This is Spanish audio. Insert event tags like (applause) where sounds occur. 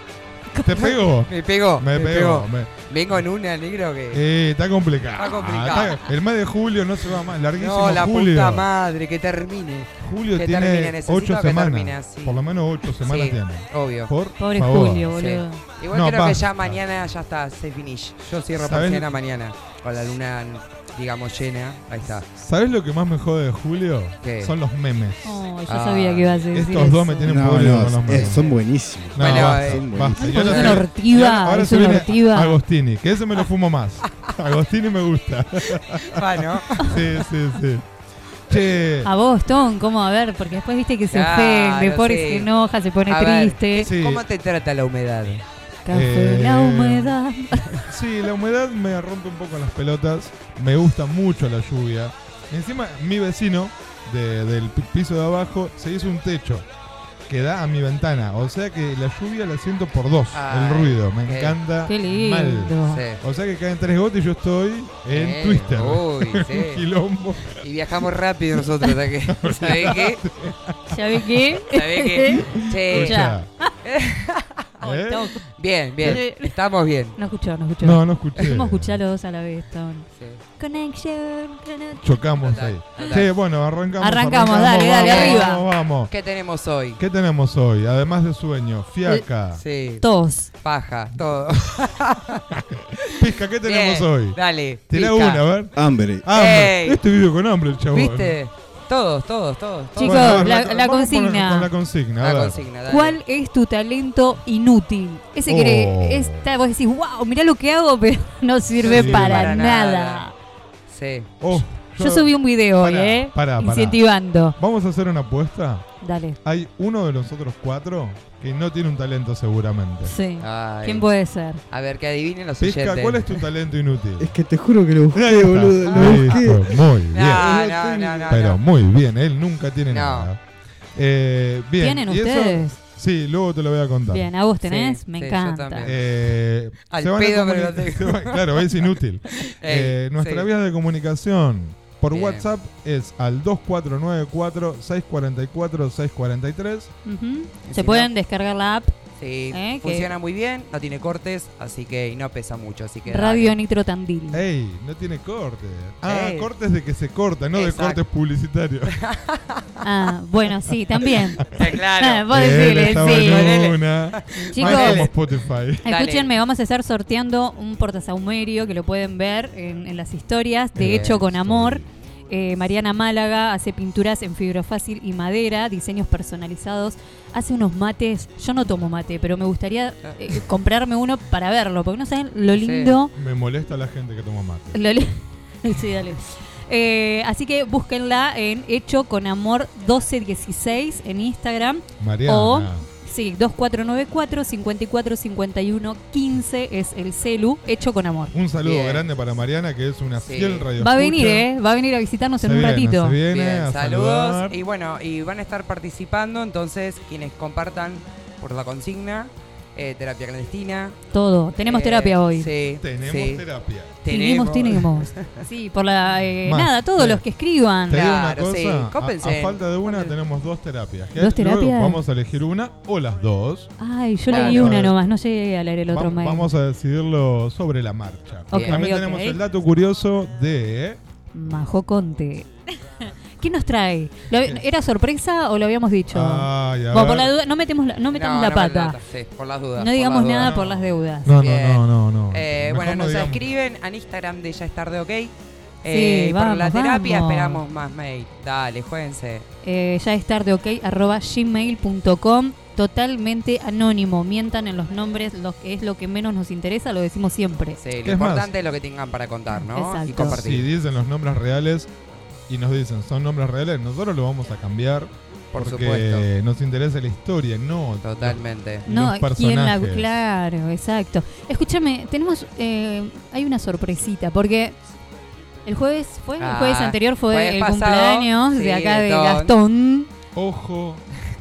¿Te pegó? Me pegó. Me pegó. me- Vengo en una, negro, que. Eh, está complicado. Está complicado. Está- el mes de julio no se va más. Larguísimo no, la julio. puta madre, que termine. Julio que tiene termine, necesito ocho que semanas. termine así. Por lo menos ocho semanas Sí, tiene. Obvio. Por Pobre favor. Julio, Sí. boludo. Igual No, creo que basta. ya mañana ya está, se finish. Yo cierro ¿Sabes? persiana mañana. Con la luna, digamos, llena. Ahí está. ¿Sabes lo que más me jode de Julio? ¿Qué? Son los memes. Oh, yo Ah. sabía que ibas a decir Estos dos eso. me tienen No, podrido no, con los eh, memes. son buenísimos. No, Bueno, basta, eh, basta. Es Y ahora Es se- una y ortiva, ahora es se una viene ortiva. Agostini, que ese me lo (laughs) fumo más. Agostini me gusta. Bueno. Sí, sí, sí. Che, A vos, Tom, ¿cómo? A ver, porque después viste que se Claro, ofende, pobre, sí. se enoja, se pone Eh, A ver, triste. sí, ¿Cómo te trata la humedad? Café, la Eh, humedad. sí, la humedad me rompe un poco las pelotas. Me gusta mucho la lluvia. Encima, mi vecino de- del pi- piso de abajo se hizo un techo que da a mi ventana. O sea que la lluvia la siento por dos. Ay, el ruido, me qué- encanta. Qué Mal. lindo. Sí. O sea que caen tres gotas y yo estoy en Eh, Twitter. (laughs) Uy, Un sí. quilombo. Y viajamos rápido nosotros, ¿sabés (laughs) qué? ¿Sabés qué? ¿Ya ve qué? ¿Sabés qué? Che, Escuchá. Ay, ¿Eh? Tom, bien, bien. Sí. Estamos bien. No escuchó, no escuchó. No, no escuché. Pudimos escuchar los dos a la vez, Tom. Sí. Connection. connection. Chocamos Total, ahí. total. Sí, bueno, arrancamos. Arrancamos, dale, dale, vamos, arriba. Vamos, vamos. ¿Qué tenemos hoy? ¿Qué tenemos hoy? Además de sueño, fiaca, Sí, Tos. paja, (laughs) todo. pisca, ¿qué tenemos Bien, hoy? Dale. Tirá pica. una, a ver. Hambre. Hambre. Ey. Este vive con hambre el chabón. ¿Viste? Todos, todos, todos. todos. Chicos, a ver, la- vamos la con- consigna. Con la consigna, a La ver. consigna, dale. ¿Cuál es tu talento inútil? Ese que le- Oh. está, vos decís, wow, mirá lo que hago, (laughs) pero no sirve sirve para, para nada. nada. Sí. Oh, Yo, subí un video hoy, Pará, ¿eh? pará, pará. Incentivando. Vamos a hacer una apuesta. Dale. Hay uno de los otros cuatro que no tiene un talento seguramente. Sí. Ay. ¿Quién puede ser? A ver, que adivinen los Pisca, oyentes. ¿cuál es tu talento inútil? Es que te juro que lo busqué, Está. boludo. Lo Listo, busqué. muy bien. No, no, no, no. Pero no. muy bien, él nunca tiene No. nada. Eh, bien. ¿Tienen y eso- ustedes? sí, luego te lo voy a contar. Bien, a vos Sí, tenés, me sí, yo encanta. también. Eh, Al se van a pedo, pero comuni- lo tengo. (laughs) se van- Claro, es inútil. Eh, (laughs) Ey, nuestra sí. vía de comunicación por Bien. WhatsApp es al 2494-644-643. Ujú. Y Se si pueden descargar la app Sí, Eh, que- funciona muy bien, no tiene cortes, así que y no pesa mucho, así que Radio Nitro Tandil. ¡Ey! No tiene corte. Ah, Ey. cortes de que se corta, no Exacto. de cortes (laughs) publicitarios. Ah, bueno, sí, también. dale. Ah, claro. vos Él decirle, estaba sí. en una. Chicos, Más (laughs) como Spotify. Dale. Escúchenme, vamos a estar sorteando un portasaumerio que lo pueden ver en, en las historias, de Bien, hecho con amor. Eh, Mariana Málaga hace pinturas en fibrofácil y madera, diseños personalizados, hace unos mates, yo no tomo mate, pero me gustaría (laughs) eh, comprarme uno para verlo, porque no saben lo Sí. lindo... Me molesta la gente que toma mate. lo li- (laughs) Sí, dale. Eh, así que búsquenla en Hecho con Amor 1216 en Instagram. Mariana. O- Sí, 2494 5451 15 es el celu, hecho con amor. Un saludo Bien. grande para Mariana, que es una Sí. fiel radio. Va a venir, ¿eh? Va a venir a visitarnos en un ratito. Se viene Bien, a saludos. saludar. Y bueno, y van a estar participando, entonces, quienes compartan por la consigna, eh, terapia clandestina. Todo. Tenemos eh, terapia hoy. Sí, Tenemos sí. terapia. Tenemos, tenemos. Sí, por la. eh, Más. nada, todos Bien. los que escriban. Te digo una Claro, cosa, sí, a- cópense. a, falta de una tenemos dos terapias. que ¿Dos luego terapias? Vamos a elegir una o las dos. Ay, yo Claro. leí una nomás, no llegué a leer el otro Va- mail. vamos a decidirlo sobre la marcha. Ok, También ok. tenemos el dato curioso de... Majo Conte. ¿Qué nos trae? ¿Lo hab- ¿Era sorpresa o lo habíamos dicho? Ay, a Bueno, por ver. la duda, no metemos la, no metamos No, la no, pata. no, sí, por las dudas. No por digamos las dudas. nada no. por las deudas. No, no, Bien. no, no, no. Eh, Mejor bueno, no nos digamos. escriben al Instagram de Ya es tarde, ok. Sí, Eh, y por la vamos, terapia vamos. esperamos más mail. Dale, jueguense. eh, ya es tarde ok arroba gmail.com totalmente anónimo mientan en los nombres lo, es lo que menos nos interesa lo decimos siempre Sí, ¿Qué lo es más? importante es lo que tengan para contar, ¿no? Exacto. Ah, Y compartir. Si dicen los nombres reales y nos dicen son nombres reales, nosotros lo vamos a cambiar por porque supuesto. nos interesa la historia, no Totalmente. no los quién la- personajes. claro exacto escúchame tenemos eh, hay una sorpresita porque el jueves fue el Ah, jueves anterior fue jueves el pasado, cumpleaños sí, de acá de Don. Gastón Ojo,